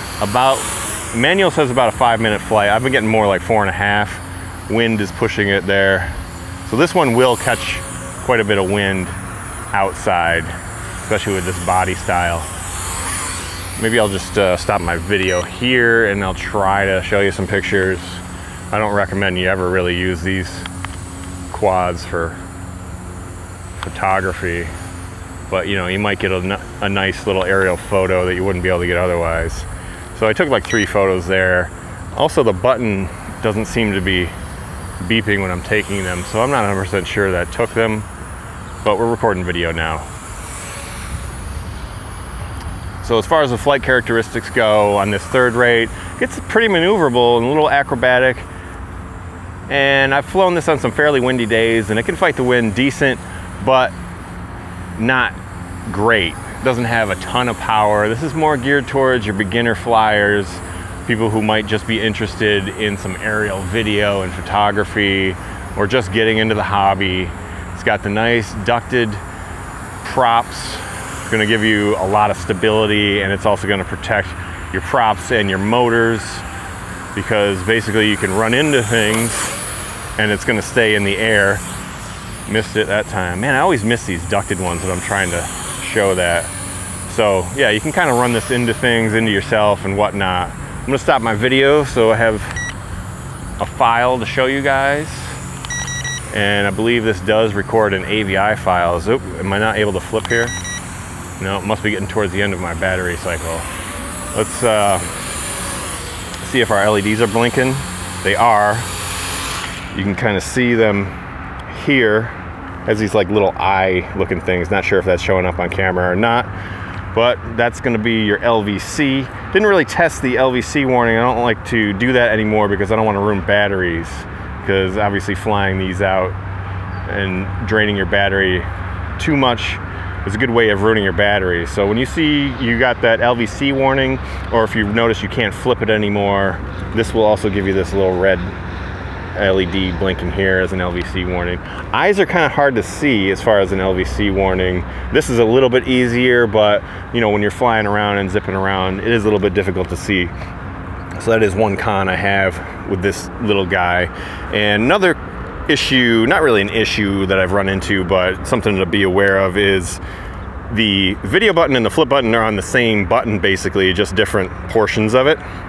about, manual says about a five minute flight. I've been getting more like four and a half. Wind is pushing it there. So this one will catch quite a bit of wind outside, especially with this body style. Maybe I'll just uh, stop my video here and I'll try to show you some pictures. I don't recommend you ever really use these quads for photography, but you know, you might get a, a nice little aerial photo that you wouldn't be able to get otherwise. So I took like three photos there. Also the button doesn't seem to be beeping when I'm taking them, so I'm not 100% sure that took them, but we're recording video now. So as far as the flight characteristics go on this third rate, it's pretty maneuverable and a little acrobatic. And I've flown this on some fairly windy days and it can fight the wind decent, but not great. It doesn't have a ton of power. This is more geared towards your beginner flyers, people who might just be interested in some aerial video and photography, or just getting into the hobby. It's got the nice ducted props. It's gonna give you a lot of stability and it's also gonna protect your props and your motors because basically you can run into things and it's gonna stay in the air. Missed it that time. Man, I always miss these ducted ones when I'm trying to show that. So yeah, you can kind of run this into things, into yourself and whatnot. I'm gonna stop my video so I have a file to show you guys. And I believe this does record an AVI file. Am I not able to flip here? No, it must be getting towards the end of my battery cycle. Let's uh, see if our LEDs are blinking. They are. You can kind of see them here as these like little eye looking things. Not sure if that's showing up on camera or not, but that's gonna be your LVC. Didn't really test the LVC warning. I don't like to do that anymore because I don't wanna ruin batteries because obviously flying these out and draining your battery too much is a good way of ruining your battery. So when you see you got that LVC warning, or if you notice you can't flip it anymore, this will also give you this little red LED blinking here as an LVC warning. Eyes are kind of hard to see as far as an LVC warning. This is a little bit easier, but you know, when you're flying around and zipping around, it is a little bit difficult to see. So that is one con I have with this little guy. And another issue, not really an issue that I've run into, but something to be aware of is the video button and the flip button are on the same button basically, just different portions of it.